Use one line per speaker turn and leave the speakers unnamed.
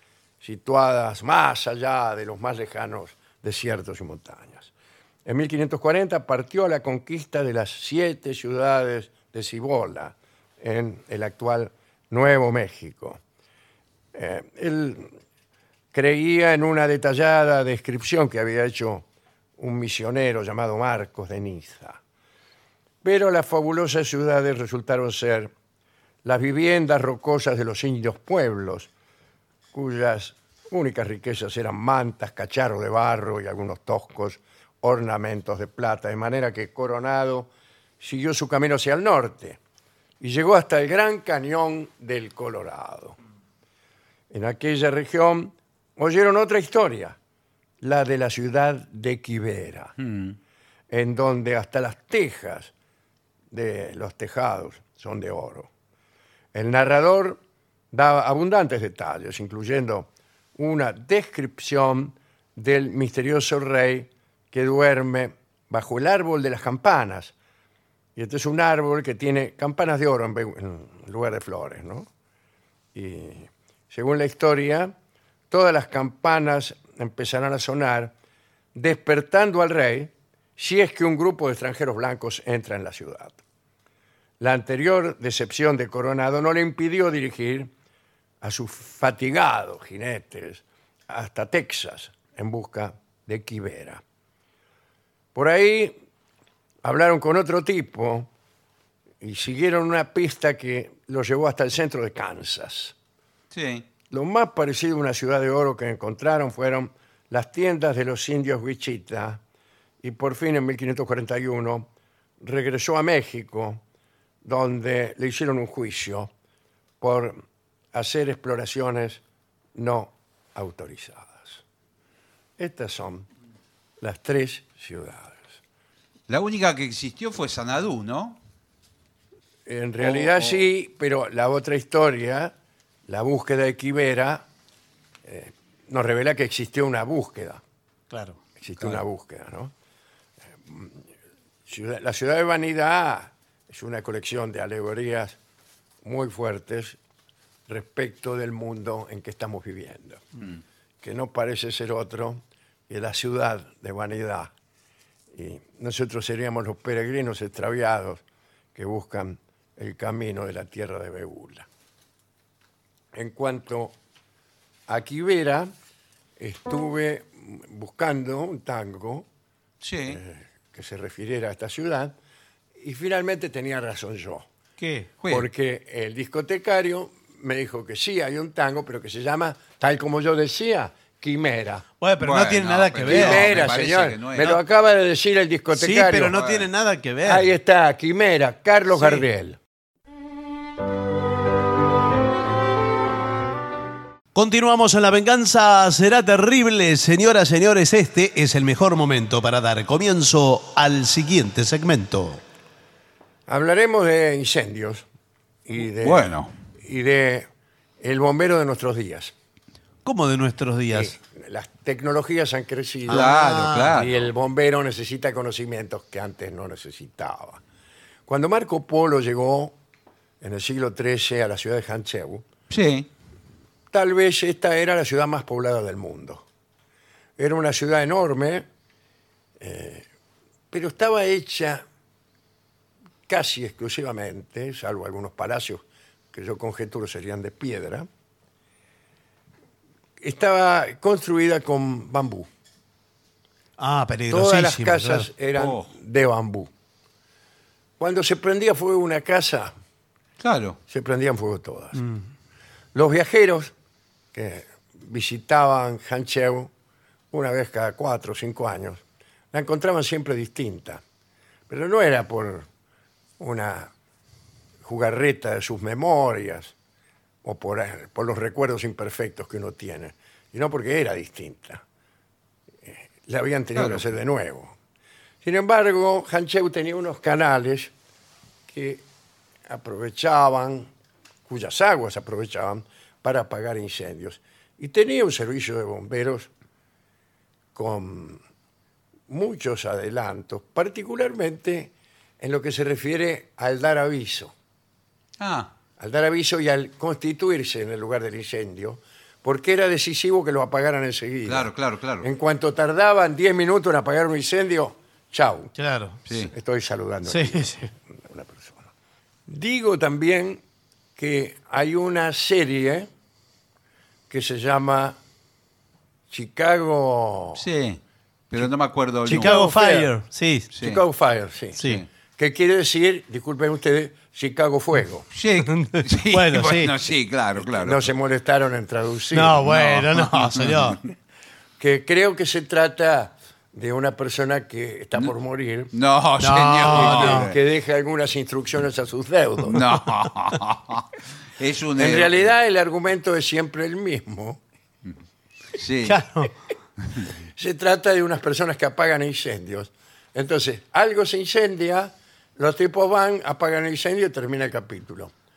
situadas más allá de los más lejanos desiertos y montañas. En 1540 partió a la conquista de las siete ciudades de Cibola, en el actual Nuevo México. Eh, él creía en una detallada descripción que había hecho un misionero llamado Marcos de Niza. Pero las fabulosas ciudades resultaron ser las viviendas rocosas de los indios pueblos, cuyas únicas riquezas eran mantas, cacharros de barro y algunos toscos ornamentos de plata, de manera que Coronado siguió su camino hacia el norte y llegó hasta el Gran Cañón del Colorado. En aquella región oyeron otra historia, la de la ciudad de Quivera, en donde hasta las tejas de los tejados son de oro. El narrador da abundantes detalles, incluyendo una descripción del misterioso rey que duerme bajo el árbol de las campanas. Y este es un árbol que tiene campanas de oro en vez- en lugar de flores, ¿no? Y según la historia, todas las campanas empezarán a sonar, despertando al rey si es que un grupo de extranjeros blancos entra en la ciudad. La anterior decepción de Coronado no le impidió dirigir a sus fatigados jinetes hasta Texas en busca de Quivera. Por ahí hablaron con otro tipo y siguieron una pista que los llevó hasta el centro de Kansas.
Sí.
Lo más parecido a una ciudad de oro que encontraron fueron las tiendas de los indios Wichita y por fin en 1541 regresó a México donde le hicieron un juicio por hacer exploraciones no autorizadas. Estas son las tres ciudades.
La única que existió fue Sanadú, ¿no?
En realidad
o-
sí, pero la otra historia, la búsqueda de Quivera, eh, nos revela que existió una búsqueda.
Claro.
existe una búsqueda, ¿no? Eh, ciudad- la ciudad de Vanidad es una colección de alegorías muy fuertes respecto del mundo en que estamos viviendo, que no parece ser otro que la ciudad de Vanidad. Y nosotros seríamos los peregrinos extraviados que buscan el camino de la tierra de Beula. En cuanto a Quivera, estuve buscando un tango
Sí.
Eh.
que se refiriera a esta ciudad y finalmente tenía razón yo,
¿Qué?
Bueno.
porque el discotecario me dijo que sí, hay un tango, pero que se llama, tal como yo decía, Quimera.
Bueno, pero
Bueno,
no tiene nada que
pero-
ver.
Quimera,
me parece
señor.
que no es.
me lo acaba de decir el
Sí,
discotecario.
pero no tiene nada que ver.
Ahí está, Quimera, Carlos
Sí.
Gardel.
Continuamos en La Venganza Será Terrible. Señoras, señores, este es el mejor momento para dar comienzo al siguiente segmento.
Hablaremos de incendios y de,
Bueno.
y de el bombero de nuestros días.
¿Cómo de nuestros días?
Eh, Las tecnologías han crecido.
Claro, claro.
Y el bombero necesita conocimientos que antes no necesitaba. Cuando Marco Polo llegó en el siglo XIII a la ciudad de Hancheu,
Sí.
tal vez esta era la ciudad más poblada del mundo. Era una ciudad enorme, eh, pero estaba hecha casi exclusivamente, salvo algunos palacios que yo conjeturo serían de piedra, estaba construida con bambú.
Ah,
Todas las
peligrosísimo.
casas
claro.
eran
Oh.
de bambú. Cuando se prendía fuego una casa,
Claro.
se prendían fuego todas. Los viajeros que visitaban Hancheu una vez cada cuatro o cinco años, la encontraban siempre distinta. Pero no era por una jugarreta de sus memorias o por, eh, por los recuerdos imperfectos que uno tiene, sino porque era distinta. Eh, La habían tenido
Claro.
que hacer de nuevo. Sin embargo, Hancheu tenía unos canales que aprovechaban, cuyas aguas aprovechaban para apagar incendios. Y tenía un servicio de bomberos con muchos adelantos, particularmente en lo que se refiere al dar aviso.
Ah,
Al dar aviso y al constituirse en el lugar del incendio, porque era decisivo que lo apagaran enseguida.
claro, claro, claro.
En cuanto tardaban 10 minutos en apagar un incendio, chau.
Claro.
Sí.
Estoy saludando.
Sí, sí.
una persona. Digo también que hay una serie que se llama Chicago,
Sí, pero no me acuerdo. el
Chicago
Chicago Fire.
Fire. Sí.
Sí.
Chicago Fire, sí.
Sí.
Que quiere decir, disculpen ustedes, Chicago Fuego.
número. Sí, sí,
Bueno, sí.
bueno, sí, claro, claro.
No se molestaron en traducir.
No, bueno, no, señor.
Que creo que se trata de una persona que está por morir,
No,
No.
señor.
que deja algunas instrucciones a sus deudos.
No. Es un.
En
eh,
realidad el argumento es siempre el mismo.
Sí.
Claro.
se trata de unas personas que apagan incendios. Entonces, algo se incendia, los tipos van, apagan el incendio y termina el capítulo.